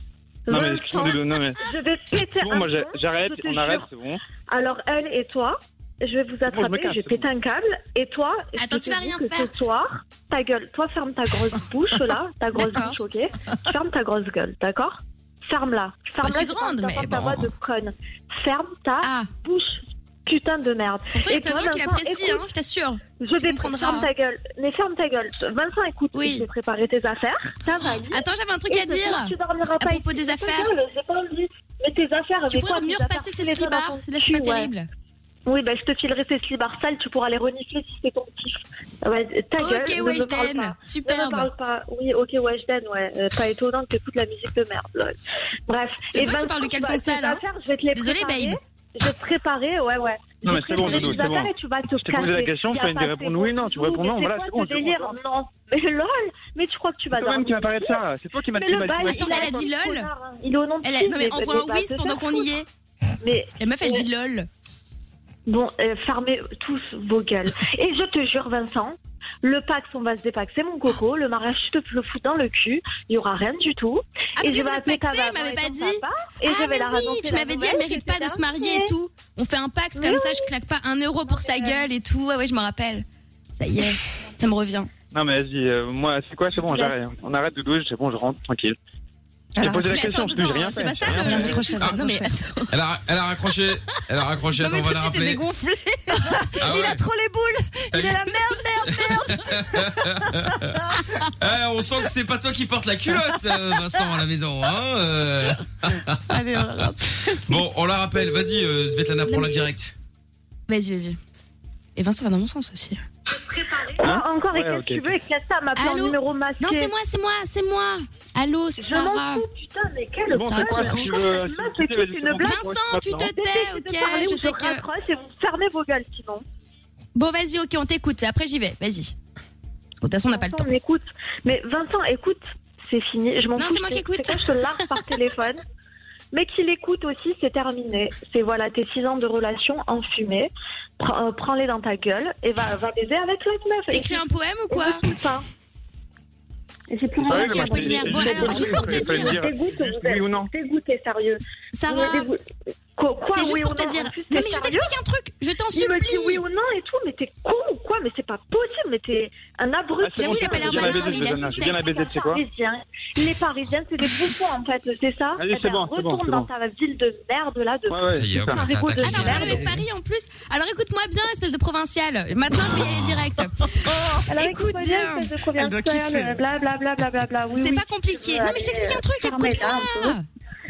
Non, mais excusez le non, mais. Je vais péter Bon, Ah, un moi, j'a- câble, j'arrête, je te on arrête, jure. c'est bon. Alors, elle et toi, je vais vous Moi, je me attraper, casse, je vais c'est péter un câble. Et toi, je Attends, te tu vas dis rien que faire. Ce soir, ta gueule, toi, ferme ta grosse bouche là, ta grosse bouche, ok Ferme ta grosse gueule, d'accord Ferme-la. Ferme-la. je suis tu grande, parles mais pas ta bon. voix de conne. Ferme ta bouche, putain de merde. Pourtant, il y a Et plein de toi, gens qui Vincent, l'apprécient, écoute, hein, je t'assure. Je Tu vais comprendras. Ferme ta gueule. Mais ferme ta gueule. Vincent, écoute, je vais préparer tes affaires. Ta valise. Attends, j'avais un truc Et à ce dire soir, Tu dormiras à pas propos ici. des Ta affaires. gueule, J'ai pas envie. Mais tes affaires, Tu mais pourrais quoi, mieux tes affaires, repasser ces tous les gens dans slibards, ton c'est là, c'est cul, pas ouais. terrible. Oui, bah, je te filerai tes slibards sales, tu pourras les renifler si c'est ton kiff. Ah ouais, ta Ok, gueule, ne me Weshden, parle pas. Ne superbe. me parle pas. Oui, ok, Weshden, ouais. Euh, pas étonnant que t'écoutes la musique de merde. lol. Bref. C'est Et toi qui Vincent, parles de caleçon bah, tes sale, hein. affaires, Je vais te les Désolée, préparer. babe. Je vais te préparer, ouais, ouais. Non, mais c'est bon, Préparer Dodo, tes c'est bon. affaires et tu vas te Je t'ai posé la casser. question, Y a fallait pas me de répondre oui, non, tu me réponds non, mais voilà, quoi c'est bon, ce c'est bon, délire Non, mais lol, mais tu crois que tu vas C'est toi-même dormir qui m'as parlé de ici ça, c'est toi qui m'as Mais dit, Bah, m'as le dit, bal, m'as dit. Attends, elle a dit lol. hein. Il est au nom de Elle qui, a- non, mais- mais envoie mais un va whiz te pendant faire qu'on y est. Mais La meuf, elle Ouais. dit lol. Ah, Bon, euh, fermez tous vos gueules. Et je te jure, Vincent, le Pax, on va se dépaxer, mon coco. Le mariage, je te le fous dans le cul. Il y aura rien du tout. Ah, et parce je que vous vais êtes appeler ta paxé, elle maman m'avait et pas ton dit. papa, Et ah, je vais mais la oui, raconter tu la m'avais dit, elle nouvelle, mérite pas de etc. se marier et tout. On fait un pacte Mais comme ça, je claque pas un euro pour sa gueule et tout. Ouais, ouais, je m'en rappelle. Ça y est, ça me revient. Non, mais vas-y, euh, moi, c'est quoi, c'est bon, j'arrête. On arrête de douche, c'est bon, je rentre, tranquille. J'ai posé la Mais question, attends, je te dis, j'ai rien attends, c'est fait. pas ça j'ai rien le- fait. l'objectif. Ah, Non, mais attends. Elle a, elle a raccroché, elle a raccroché, attends, on va la T'es rappeler. dégonflé. Ah Il a ouais. trop les boules. Il est la merde, merde, merde. Eh, on sent que c'est pas toi qui porte la culotte, euh, Vincent, à la maison. Hein euh. Allez, on bon, on la rappelle. Vas-y, euh, Svetlana, prends la direct. Vas-y, vas-y. Et Vincent va dans mon sens aussi. Ah, Encore, et Ouais, qu'est-ce ok, que tu veux Et qu'est-ce que ça m'appelle en Allô numéro masqué Non, c'est moi, c'est moi, c'est moi. Allô, c'est Je m'en Sarah. fous, putain, mais quelle Bon, c'est blague. quoi, Encore, tu cette veux, euh, meuf, si tu écoute, veux, c'est une bon. blague. Vincent, tu te Maintenant. tais, Dès que ok, parler je ou sais que- raccroche et vous fermez vos gueules, sinon. Bon, vas-y, ok, on t'écoute. Après, j'y vais, vas-y. Parce que de toute façon, on n'a pas le temps. Vincent, écoute. Mais Vincent, écoute, c'est fini. Je m'en Non, fous. c'est moi qui écoute. C'est quoi, je te largue par téléphone. Mais qu'il écoute aussi, c'est terminé. C'est voilà, tes 6 ans de relation en fumée. Prends- euh, Prends-les dans ta gueule et va, va baiser avec l'autre meuf. T'écris un poème ou quoi Écoute pas. J'ai plus Ah Ok, Apollinaire. Bon, alors, juste pour te dire. oui ou non Dégoûté, sérieux. Sarah, Vous êtes dégoûté. Quoi, quoi, c'est juste oui pour ou te non En dire- plus, Non, t'es mais je sérieux t'explique un truc, je t'en Il me dit supplie. oui ou non et tout, mais t'es con ou quoi Mais c'est pas possible, mais t'es un abruti. Ah, c'est bon, c'est bon, j'ai bien la baiser de Zana, j'ai bien la baiser de c'est quoi Parisiens. Les Parisiens, c'est des bouffons en fait, c'est ça Allez, Eh c'est ben, bon, c'est bon, Retourne c'est dans bon. ta ville de merde là, de Ouais, ouais, Ça y est, on commence à Ah, Haribo de attaquer. merde. Parle avec Paris en plus. Alors écoute-moi bien, espèce de provinciale. Maintenant, je vais y aller direct. Alors, écoute bien. Elle doit kiffer. euh, Bla bla bla bla bla bla. oui, C'est oui, pas tu compliqué. veux Non, mais je aller, t'explique un truc, euh, fermer là, écoute-moi. un peu.